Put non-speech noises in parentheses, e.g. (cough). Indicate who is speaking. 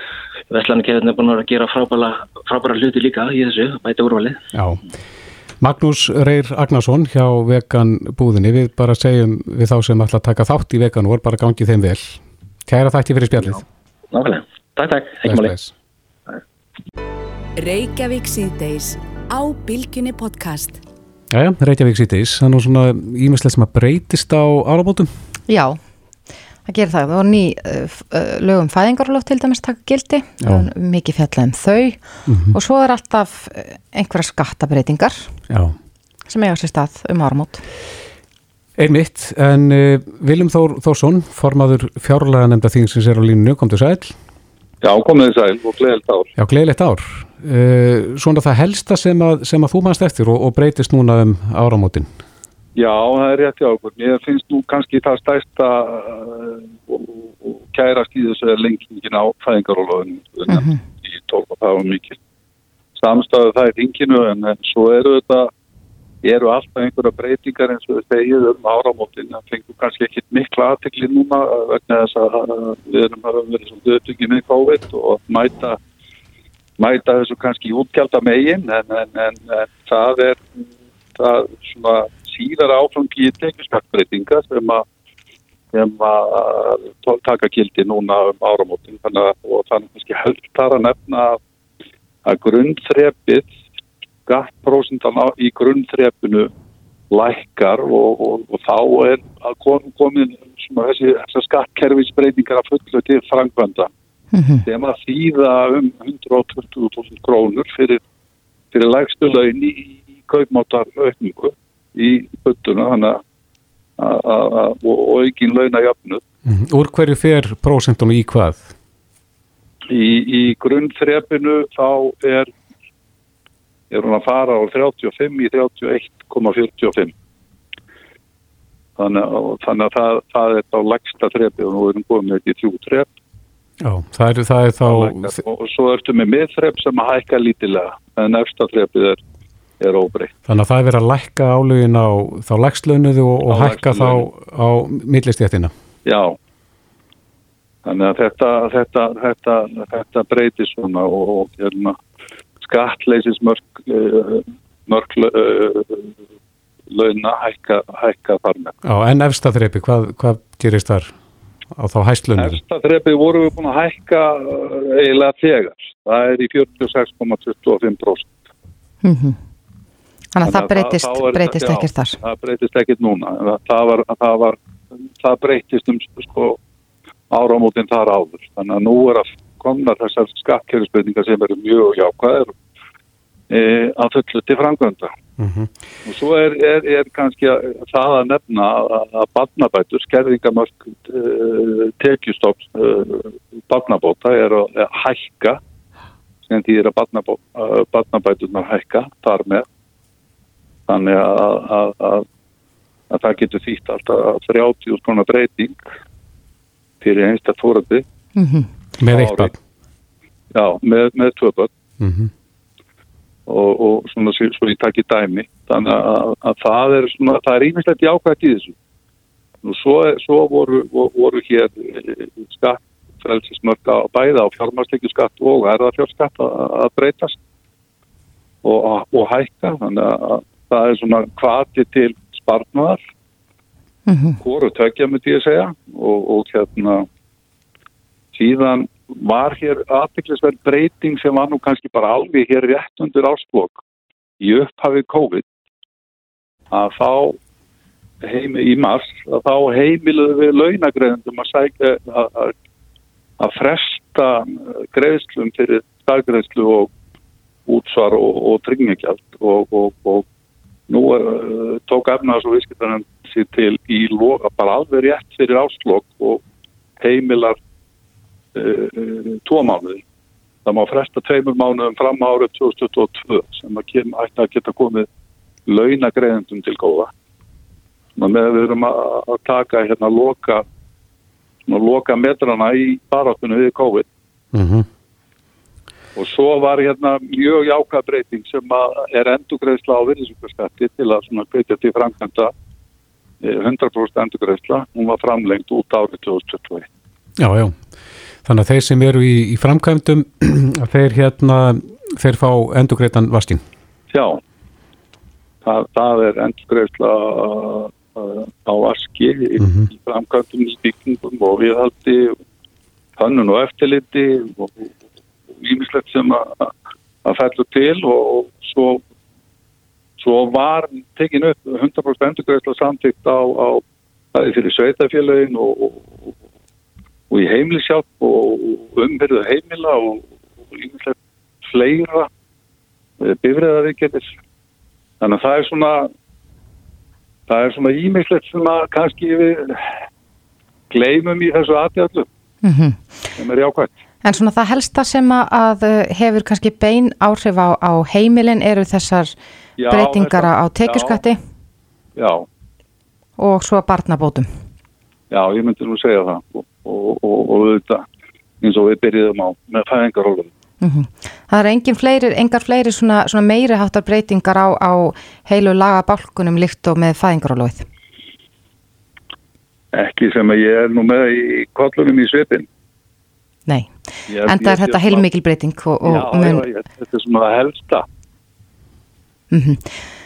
Speaker 1: veslanarkeðin er búin að gera frábæra, frábæra hluti líka í þessu, bæta úrvalið.
Speaker 2: Já. Magnús Reyr Agnarsson hjá vegan búðinni, við bara segjum við þá sem ætla að taka þátt í vegan og bara gangi þeim vel. Kæra þætti fyrir spjallið.
Speaker 1: Nákvæmlega. Takk, takk, ekki máli.
Speaker 3: Reykjavík síðdeis á Bilginni podcast.
Speaker 2: Jæja, Reykjavík síðdeis, það er nú svona ímislegt sem að breytist á árabótum.
Speaker 4: Já, það gerir það. Það var ný uh, lögum fæðingarlof til dæmis taka gildi, er mikið fjallað um þau og svo er alltaf uh, einhverja skattabreitingar
Speaker 2: Já.
Speaker 4: sem eiga sér stað um áramót.
Speaker 2: Einmitt, en uh, Viljum Þór Þórsson, formaður fjárlega nefnda þingsins er á línu, kom til sæl.
Speaker 5: Já, komið sæl og gleðilt ár.
Speaker 2: Já, gleðilegt ár. Uh, svona það helsta sem að, sem að þú mannst eftir og, og breytist núna um áramótin.
Speaker 5: Já, það er rétt hjá okkur. Mér finnst nú kannski það stæsta uh, kærast í þessu er lengingin á fæðingarólöðinu mm -hmm. í 12 og það var mikil. Samstæðu það er ringinu en, en svo eru þetta eru alltaf einhverja breytingar eins og þetta eigið um áramótin. Það fengur kannski ekki mikla aðtekli núna vegna þess að við erum að vera svona döðtöki með COVID og mæta, mæta þessu kannski útgjald megin en, en, en það er það svona síðar áfangi tekjuskattbreytinga sem að sem að taka gildi núna um áramótin. Þannig að, og þannig að kannski held þar að nefna að grunnþrepið skattprósentan í grunnþrepinu lækkar og, og, og þá er að komin svona þessi, þessi skattkerfisbreytingar að fullu til frangvönda mm -hmm. sem að þýða um 120.000 krónur fyrir, fyrir lægstu laun í, í kaupmáttar aukningu í puttuna þannig að og aukin launajafnu.
Speaker 2: Mm -hmm. Úr hverju fer prósentum í hvað?
Speaker 5: Í, í grunnþrepinu þá er er hún að fara á 35 í 31,45 þannig að, þannig að það, það er þá lagsta þrepi og nú erum við þetta í þrjú þrep
Speaker 2: Já, það er, það er þá
Speaker 5: og, og svo ertu með miðþrep sem að hækka lítilega en eftir þrepið er er óbreytt.
Speaker 2: Þannig að það er verið að lækka álugin á þá lækslaunuðu og, og hækka þá á millistjættina.
Speaker 5: Já, þannig að þetta, þetta, þetta, þetta breytir svona og, og hérna, skattleysis mörg, uh, mörg uh, launa hækka, hækka þar með.
Speaker 2: Já, en efstaþreipi, hvað, hvað gerist þar á þá hæstlaunuðu?
Speaker 5: Efstaþreipi voru við búin að hækka uh, eiginlega þegar. Það er í 46,25%.
Speaker 4: Mhm. Mm Þannig að það breytist, það, breytist ekkert þar.
Speaker 5: Já, það breytist ekkert núna. Það, var, það, var, það breytist um sko, áramótin þar áður. Þannig að nú er að komna þessar skattkerfisbreytingar sem eru mjög jákvæðir e, að fullu til frangvönda. Mm -hmm. Og svo er, er, er kannski að, það að nefna að, að barnabætur, skerðingamörk e, tekjustóps e, barnabóta er að hækka sem því er að barnabæturnar hækka þar með þannig að, að, að, að það getur þýtt alltaf 30 konar breyting fyrir einstaklega fórandi mm
Speaker 2: -hmm. með eitt barn?
Speaker 5: já, með, með tvö barn mm -hmm. og, og svona svo ég takk í dæmi. Þannig að það er svona, það er einmitt jákvægt í þessu. Og svo, svo voru, voru hér eh, skattfrælsismörk að bæða á fjármarsleikju skatt og erðarfjárskatt að breytast og, og hækka. Þannig að það er svona kvati til spartnaðar mm -hmm. hóru tökja myndi ég segja og, og hérna síðan var hér aðbygglisverð breyting sem var nú kannski bara alveg hér rétt undir áslokk í upphafi COVID að þá heimi í mars að þá heimiluðu við launagreðendum að sækja að, að, að fresta greiðslum fyrir stargreðslu og útsvar og, og tryggingjald og, og, og Nú uh, tók efnaðs og viðskiptarinn sér til í loka, bara alveg rétt fyrir áslokk og heimilar uh, tvo mánuði. Það má fresta tveimur mánuðum fram árið 2022 sem að kem, ætti að geta komið launagreðendum til góða. Með við erum að, að taka hérna loka, loka metrana í baráttunum við COVID. Mhm. Mm og svo var hérna mjög jákað breyting sem er endugreðsla á virðisvíkarskatti til að svona kveitja til framkvæmda 100% endugreðsla, hún var framlengt út árið 2021.
Speaker 2: Já, já, þannig að þeir sem eru í, í framkvæmdum, (clears throat) þeir hérna, þeir fá endugreðan vasting?
Speaker 5: Já, það, það er endugreðsla á vaski í, mm -hmm. í framkvæmdum, í byggingum og viðhaldi, hannun og eftirliti og ímislegt sem að fellur til og, og svo, svo var tekin upp 100% endurgræsla samtíkt á, á fyrir sveitafélagin og, og, og í heimlisjálf og umhverju heimila og ímislegt fleira eh, bifræðaríkjadis þannig að það er svona það er svona ímislegt sem að kannski við gleymum í þessu aðtjálfu mm -hmm. sem er jákvæmt
Speaker 4: En svona það helsta sem að hefur kannski bein áhrif á, á heimilin eru þessar já, breytingar á tekjuskatti?
Speaker 5: Já,
Speaker 4: og svo barnabótum.
Speaker 5: Já, ég myndi nú segja það og, og, og, og þetta eins og við byrjuðum á með fæðingarólum.
Speaker 4: Mm -hmm. Það er engin fleiri, engar fleiri svona, svona meiri háttar breytingar á, á heilu lagabálkunum líkt og með fæðingarólóið?
Speaker 5: Ekki sem að ég er nú með í kollunum í svipin.
Speaker 4: Nei, en það er þetta heilmikil breyting og, og
Speaker 5: já, mun... já, þetta er svona það helsta.
Speaker 4: Mm -hmm.